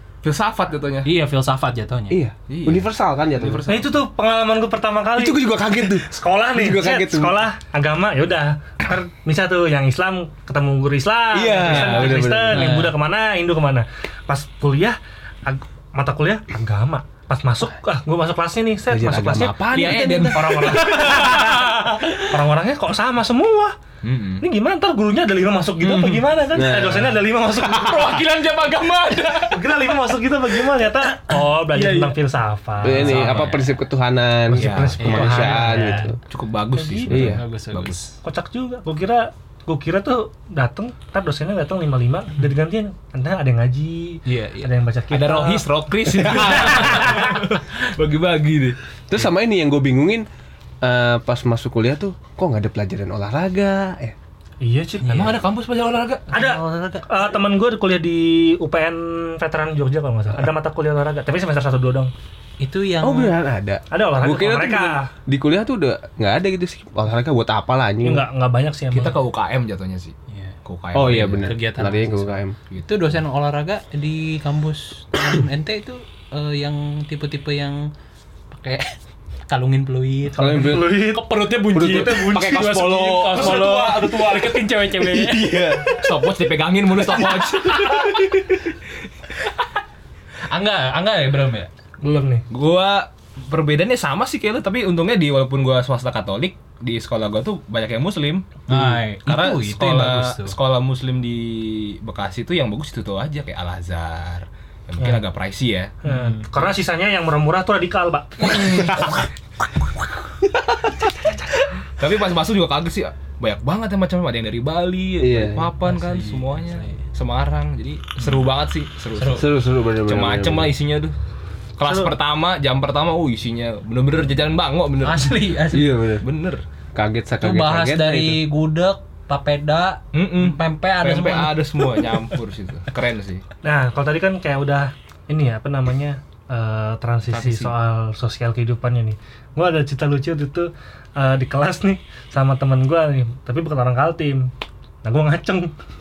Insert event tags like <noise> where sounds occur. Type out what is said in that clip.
filsafat jatuhnya Iya filsafat jatuhnya. iya, Iya. universal kan jatuhnya. Nah itu tuh pengalaman gue pertama kali. Itu gue juga kaget tuh. sekolah nih Juga gitu. set, kaget tuh. Iya, sekolah agama ya udah ntar bisa tuh yang Islam ketemu guru Islam Iya, yang Kristen ketemu bener-bener. Iya. Kristen yang Buddha kemana Hindu kemana pas kuliah ag- mata kuliah agama pas masuk ah gue masuk kelasnya nih set Belajar masuk agama kelasnya apaan dia nih, <laughs> Eden orang-orang orang-orangnya kok sama semua Mm-mm. ini gimana ntar gurunya ada lima masuk gitu apa gimana kan Hmm. Nah. Eh, dosennya ada lima masuk <laughs> perwakilan jam agama ada kita lima masuk gitu apa gimana ternyata oh belajar tentang filsafat Iya, ini sama apa ya. prinsip ketuhanan, Prinsip- prinsip kemanusiaan ketuhanan, ya. gitu. cukup bagus sih Iya. bagus kocak juga gue kira gue kira tuh dateng, ntar dosennya dateng lima lima, udah digantiin. Anda ada yang ngaji, Iya, iya. ada yang baca kitab. Ada Rohis, <laughs> Rokris. Bagi-bagi deh. Terus sama ini yang gue bingungin eh, pas masuk kuliah tuh kok nggak ada pelajaran olahraga ya? Iya sih. Emang ada kampus pelajaran olahraga? Ada eh, teman gue kuliah di UPN Veteran Jogja kalau nggak salah. Ada mata kuliah olahraga, tapi semester satu dua dong. Itu yang Oh beneran ada. Ada olahraga Gua kira sama tuh mereka. bener- di kuliah tuh udah nggak ada gitu sih olahraga buat apa lah Ini anjing. nggak nggak banyak sih emang. Kita ke UKM jatuhnya sih. Iya. Ke UKM. Oh iya bener. Kegiatan Larinya ke mahasiswa. UKM. Itu dosen olahraga di kampus Tanjung NT itu eh, yang tipe-tipe yang pakai <laughs> kalungin peluit. Kalau yang bilang- Ke perutnya bunci. Perutnya bunci. Pakai kaos polo, kaos polo. Iya. Aduh tua, deketin <laughs> cewek-cewek. Iya. Stopwatch dipegangin mulu stopwatch. Angga, Angga ya belum ya? Belum nih. <laughs> gua perbedaannya sama sih kayak lu, tapi untungnya di walaupun gua swasta Katolik, di sekolah gua tuh banyak yang muslim. Eh, Nah, Karena itu itu yang sekolah bagus tuh. sekolah muslim di Bekasi tuh yang bagus itu tuh aja kayak Al Azhar. Ya, mungkin Iya. agak pricey ya. Hmm. Karena sisanya yang murah-murah tuh radikal, Pak. Tapi pas masuk juga kaget sih banyak banget yang macam ada yang dari Bali, Iya. Papan kan Asli, semuanya, asli. Semarang. Jadi seru banget sih, seru. seru. Seru seru bener bener. Macem-macem lah iya. bener. isinya tuh. Kelas Seru. pertama, jam pertama, oh isinya bener-bener jajanan bango bener. Asli, asli. Iya bener. Bener. Kaget saya Itu kaget. bahas dari gudeg, papeda, Mm-mm. pempek ada PMP semua. ada semua nyampur situ. Keren sih. Nah, kalau tadi kan kayak udah ini ya apa namanya eh, transisi, Transisi. soal sosial kehidupannya nih. Gua ada cerita lucu waktu itu eh, di kelas nih sama temen gua nih, tapi bukan orang kaltim. Nah, gua ngaceng.